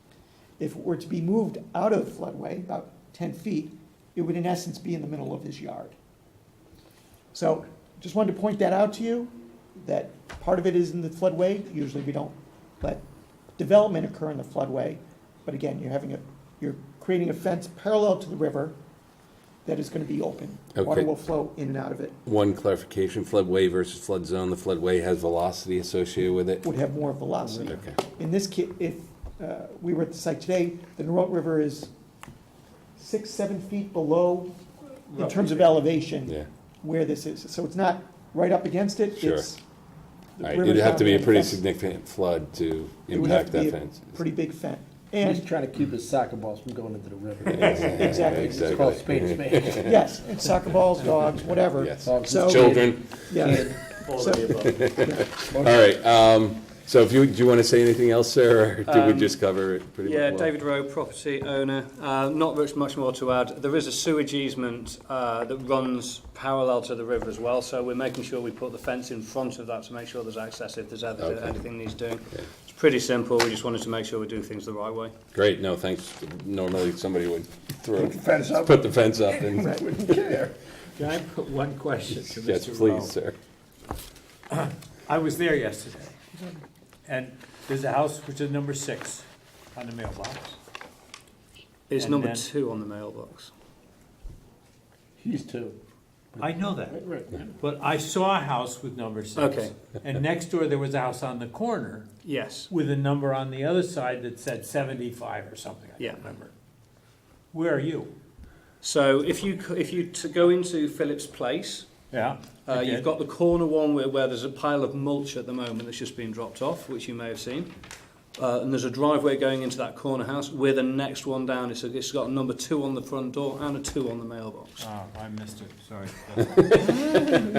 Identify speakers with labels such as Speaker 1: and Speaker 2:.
Speaker 1: If it were to be moved out of the floodway, about ten feet, it would in essence be in the middle of his yard. So, just wanted to point that out to you, that part of it is in the floodway, usually we don't let development occur in the floodway, but again, you're having a, you're creating a fence parallel to the river that is gonna be open. Water
Speaker 2: Okay.
Speaker 1: will flow in and out of it,
Speaker 2: One clarification, floodway versus flood zone, the floodway has velocity associated with it?
Speaker 1: would have more velocity.
Speaker 2: Okay,
Speaker 1: In this case, if uh, we were at the site today, the Norot River is six, seven feet below, in terms of elevation,
Speaker 2: yeah.
Speaker 1: where this is. So it's not right up against it,
Speaker 2: Sure.
Speaker 1: it's. the
Speaker 2: All right,
Speaker 1: river's
Speaker 2: it'd have to be a
Speaker 1: down
Speaker 2: pretty
Speaker 1: and the fence-
Speaker 2: significant flood to
Speaker 1: it would have
Speaker 2: impact
Speaker 1: to be
Speaker 2: that
Speaker 1: a
Speaker 2: fence.
Speaker 1: Pretty big fence.
Speaker 3: He's
Speaker 1: And,
Speaker 3: trying to keep his soccer balls from going into the river.
Speaker 2: Exactly.
Speaker 1: Exactly.
Speaker 3: It's called spade a spade.
Speaker 1: yes, and soccer balls, dogs, whatever.
Speaker 2: Yes.
Speaker 1: So-
Speaker 2: Children,
Speaker 1: Yeah. So-
Speaker 2: all right, um, so if you, do you want to say anything else, sir, or did we
Speaker 4: Um,
Speaker 2: just cover it pretty much?
Speaker 4: Yeah,
Speaker 2: well?
Speaker 4: David Rowe, property owner. Uh, Not much, much more to add. There is a sewage easement uh, that runs parallel to the river as well, so we're making sure we put the fence in front of that to make sure there's access if there's ever-
Speaker 2: Okay.
Speaker 4: anything needs doing.
Speaker 2: Okay.
Speaker 4: It's pretty simple, we just wanted to make sure we do things the right way.
Speaker 2: Great, no, thanks, normally somebody would throw,
Speaker 3: Put the fence up.
Speaker 2: put the fence up and,
Speaker 1: Right.
Speaker 3: Wouldn't care.
Speaker 5: Can I put one question to Mr.
Speaker 2: yes,
Speaker 5: Rowe?
Speaker 2: please, sir.
Speaker 5: I was there yesterday, and there's a house which is number six on the mailbox.
Speaker 4: It's
Speaker 5: And
Speaker 4: number
Speaker 5: then-
Speaker 4: two on the mailbox.
Speaker 3: He's two.
Speaker 5: I know that, but I saw a house with number six.
Speaker 4: Okay.
Speaker 5: And next door, there was a house on the corner
Speaker 4: Yes,
Speaker 5: with a number on the other side that said seventy-five or something, I
Speaker 4: Yeah.
Speaker 5: can't remember. Where are you?
Speaker 4: so if you, c- if you t- go into Phillips Place,
Speaker 5: Yeah.
Speaker 4: Uh,
Speaker 5: okay.
Speaker 4: you've got the corner one where, where there's a pile of mulch at the moment that's just been dropped off, which you may have seen. Uh, and there's a driveway going into that corner house. We're the next one down. It's, it's got a number two on the front door and a two on the mailbox.
Speaker 5: Oh, I missed it, sorry.